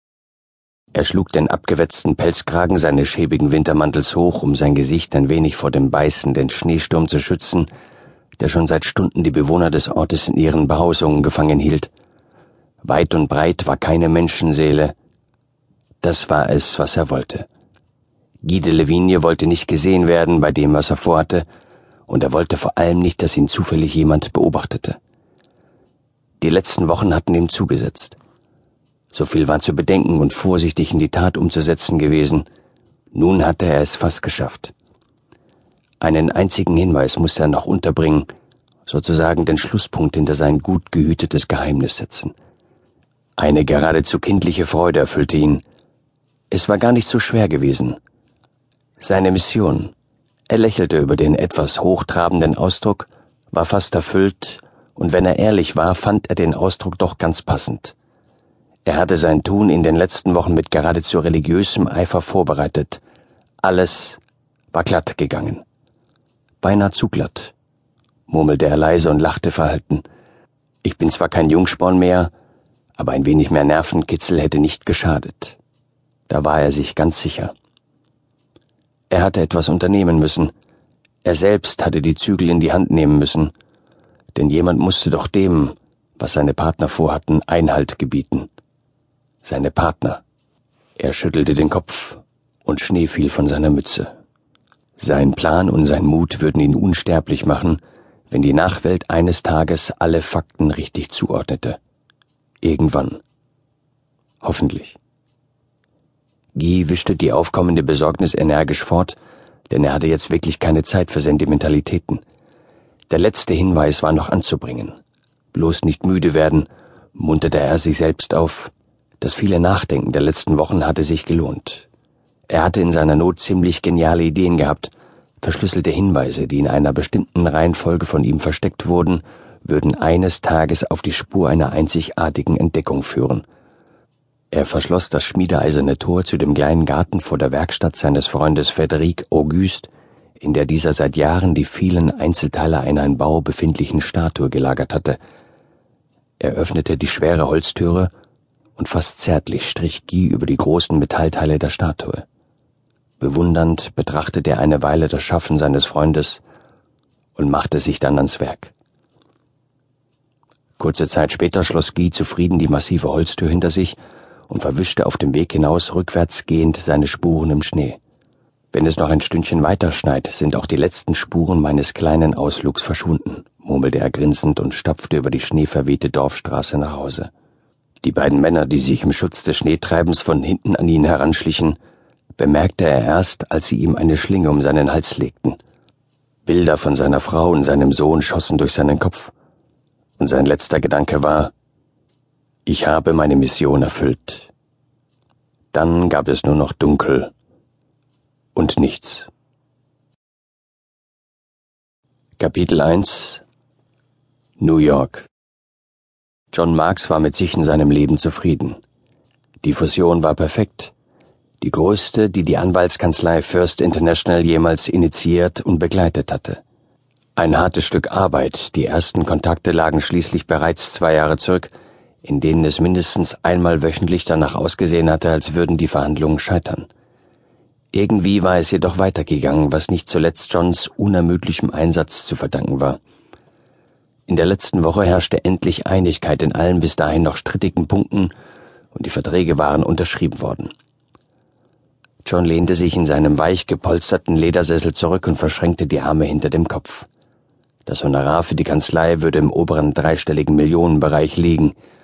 Er schlug den abgewetzten Pelzkragen seines schäbigen Wintermantels hoch, um sein Gesicht ein wenig vor dem beißenden Schneesturm zu schützen, der schon seit Stunden die Bewohner des Ortes in ihren Behausungen gefangen hielt. Weit und breit war keine Menschenseele. Das war es, was er wollte. Guy de Levigne wollte nicht gesehen werden bei dem, was er vorhatte, und er wollte vor allem nicht, dass ihn zufällig jemand beobachtete. Die letzten Wochen hatten ihm zugesetzt. So viel war zu bedenken und vorsichtig in die Tat umzusetzen gewesen. Nun hatte er es fast geschafft. Einen einzigen Hinweis musste er noch unterbringen, sozusagen den Schlusspunkt hinter sein gut gehütetes Geheimnis setzen. Eine geradezu kindliche Freude erfüllte ihn. Es war gar nicht so schwer gewesen. Seine Mission, er lächelte über den etwas hochtrabenden Ausdruck, war fast erfüllt und wenn er ehrlich war, fand er den Ausdruck doch ganz passend. Er hatte sein Tun in den letzten Wochen mit geradezu religiösem Eifer vorbereitet. Alles war glatt gegangen. Beinahe zu glatt, murmelte er leise und lachte verhalten. Ich bin zwar kein Jungsporn mehr, aber ein wenig mehr Nervenkitzel hätte nicht geschadet. Da war er sich ganz sicher. Er hatte etwas unternehmen müssen. Er selbst hatte die Zügel in die Hand nehmen müssen denn jemand musste doch dem, was seine Partner vorhatten, Einhalt gebieten. Seine Partner. Er schüttelte den Kopf, und Schnee fiel von seiner Mütze. Sein Plan und sein Mut würden ihn unsterblich machen, wenn die Nachwelt eines Tages alle Fakten richtig zuordnete. Irgendwann. Hoffentlich. Guy wischte die aufkommende Besorgnis energisch fort, denn er hatte jetzt wirklich keine Zeit für Sentimentalitäten. Der letzte Hinweis war noch anzubringen. Bloß nicht müde werden, munterte er sich selbst auf. Das viele Nachdenken der letzten Wochen hatte sich gelohnt. Er hatte in seiner Not ziemlich geniale Ideen gehabt. Verschlüsselte Hinweise, die in einer bestimmten Reihenfolge von ihm versteckt wurden, würden eines Tages auf die Spur einer einzigartigen Entdeckung führen. Er verschloss das schmiedeeiserne Tor zu dem kleinen Garten vor der Werkstatt seines Freundes Frederic Auguste in der dieser seit Jahren die vielen Einzelteile einer in Bau befindlichen Statue gelagert hatte. Er öffnete die schwere Holztüre und fast zärtlich strich Guy über die großen Metallteile der Statue. Bewundernd betrachtete er eine Weile das Schaffen seines Freundes und machte sich dann ans Werk. Kurze Zeit später schloss Guy zufrieden die massive Holztür hinter sich und verwischte auf dem Weg hinaus rückwärts gehend seine Spuren im Schnee. Wenn es noch ein Stündchen weiter schneit, sind auch die letzten Spuren meines kleinen Ausflugs verschwunden, murmelte er grinsend und stapfte über die schneeverwehte Dorfstraße nach Hause. Die beiden Männer, die sich im Schutz des Schneetreibens von hinten an ihn heranschlichen, bemerkte er erst, als sie ihm eine Schlinge um seinen Hals legten. Bilder von seiner Frau und seinem Sohn schossen durch seinen Kopf, und sein letzter Gedanke war, ich habe meine Mission erfüllt. Dann gab es nur noch Dunkel und nichts. Kapitel 1 New York John Marks war mit sich in seinem Leben zufrieden. Die Fusion war perfekt. Die größte, die die Anwaltskanzlei First International jemals initiiert und begleitet hatte. Ein hartes Stück Arbeit, die ersten Kontakte lagen schließlich bereits zwei Jahre zurück, in denen es mindestens einmal wöchentlich danach ausgesehen hatte, als würden die Verhandlungen scheitern. Irgendwie war es jedoch weitergegangen, was nicht zuletzt Johns unermüdlichem Einsatz zu verdanken war. In der letzten Woche herrschte endlich Einigkeit in allen bis dahin noch strittigen Punkten und die Verträge waren unterschrieben worden. John lehnte sich in seinem weich gepolsterten Ledersessel zurück und verschränkte die Arme hinter dem Kopf. Das Honorar für die Kanzlei würde im oberen dreistelligen Millionenbereich liegen.